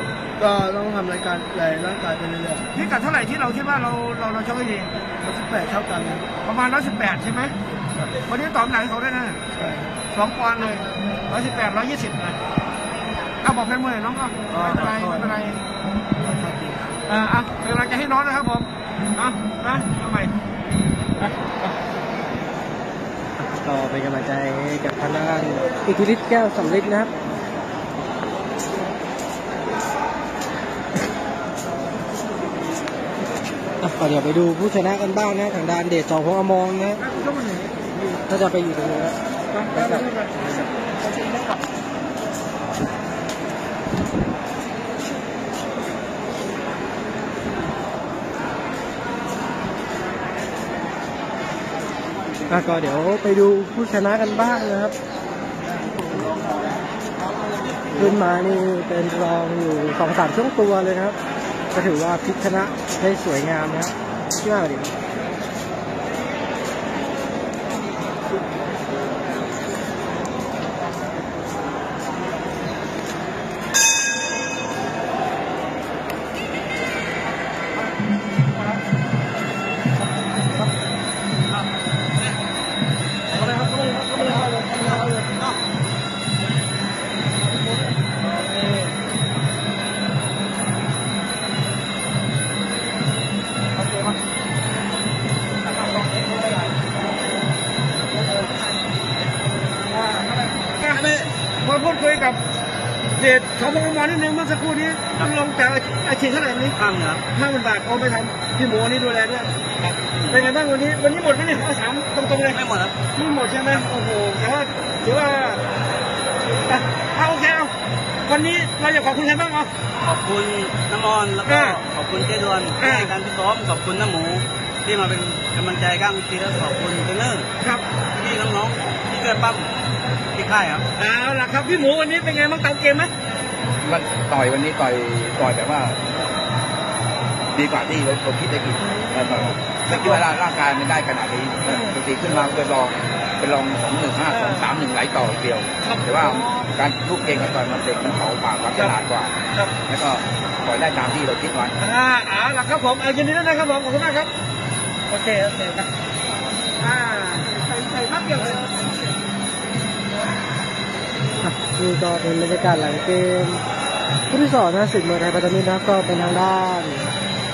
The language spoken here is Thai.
ก็ต้องทำรายการใหญ่ร่างกายไปเรื่อยพิกัดเท่าไหร่ที่เราคิดว่าเราเราเราชกได้ดีๆมันสิบแปดเท่ากันนะประมาณร้อยสิบแปดใช่ไหม วันนี้ตอบหนังเขาได้นะใช่สองปอนด์เลยร้อยสิบแปดร้อยยี่สิบนะเอาบอกแฟนมวยหน่อยน้องก็ไม่เป็นไรไม่เป็นไรขอโทษทีเอ่าอะเป็นกำลังใจให้น้องนะครับผมอะนะทำไมอะอะก็เป็นกำลังใจให้กับทางด้านอิทธิฤทธิ์แก้วสำลิดนะครับอะก็เดี๋ยวไปดูผู้ชนะกันบ้างนะทางด้านเดชจองพงอมรนะ ยกมือหนึ่งก็จะไปอยู่ตรงนี้แล้วครับบอะก็เดี๋ยวไปดูผู้ชนะกันบ้างนะครับขึ้นมานี่เป็นรองอยู่สองสามช่วงตัวเลยครับ ก็ถือว่าพิชนะได้สวยงามนะครับที่ว่าดีมา เดชเขาบอกมานิดนึงเมื่อสักครู่นี้ต้องลงแต่อาชีพเท่าไหร่นี้ข้างครับห้าหมื่นบาทเอาไปทำพี่หมูนี่ดูแลด้วยเป็นไงบ้างวันนี้ วันนี้หมดไหมเนี่ยเอาถามตรงๆเลยไม่หมดครับไม่หมดใช่ไหมโอ้โหแต่ว่าถือว่าอะเอาโอเคเอาวันนี้เราอยากขอบคุณใครบ้างเอา ขอบคุณน้ำมอนแล้วก็อ่าขอบคุณเจดวนอ่า ในการที่ซ้อมขอบคุณน้ำหมู ที่มาเป็นกำลังใจข้างเวทีแล้วขอบคุณเทรนเนอร์ครับ พี่น้องๆที่ช่วยปั้ม ที่ค่ายครับเอาล่ะครับพี่หมูวันนี้เป็นไงบ้างตามเกมไหมวันต่อยวันนี้ต่อยต่อยแบบว่า ดีกว่าที่ผมคิดได้กินแล้วก็ไม่คิดว่าร่างกายมันได้ขนาดนี้ปกติขึ้นมาเป็นรองเป็นรองสองหนึ่งห้าสองสามหนึ่งไหลต่อเดียว แต่ว่าการลูกเก่งกับต่อยมันเด็กมันเขาปากความฉลาดกว่าครับแล้วก็ต่อยได้ตามที่เราคิดไว้อ่าเอาล่ะครับผมเอายินดีด้วยนะครับผมขอบคุณมากครับโอเคโอเคครับอ่าใส่ใส่ภาพเดียวเลยอะ นี่ก็เป็นบรรยากาศหลังเกมผู้ที่สอนนะศึกมวยไทยพัฒมิตรนะครับก็เป็นทางด้าน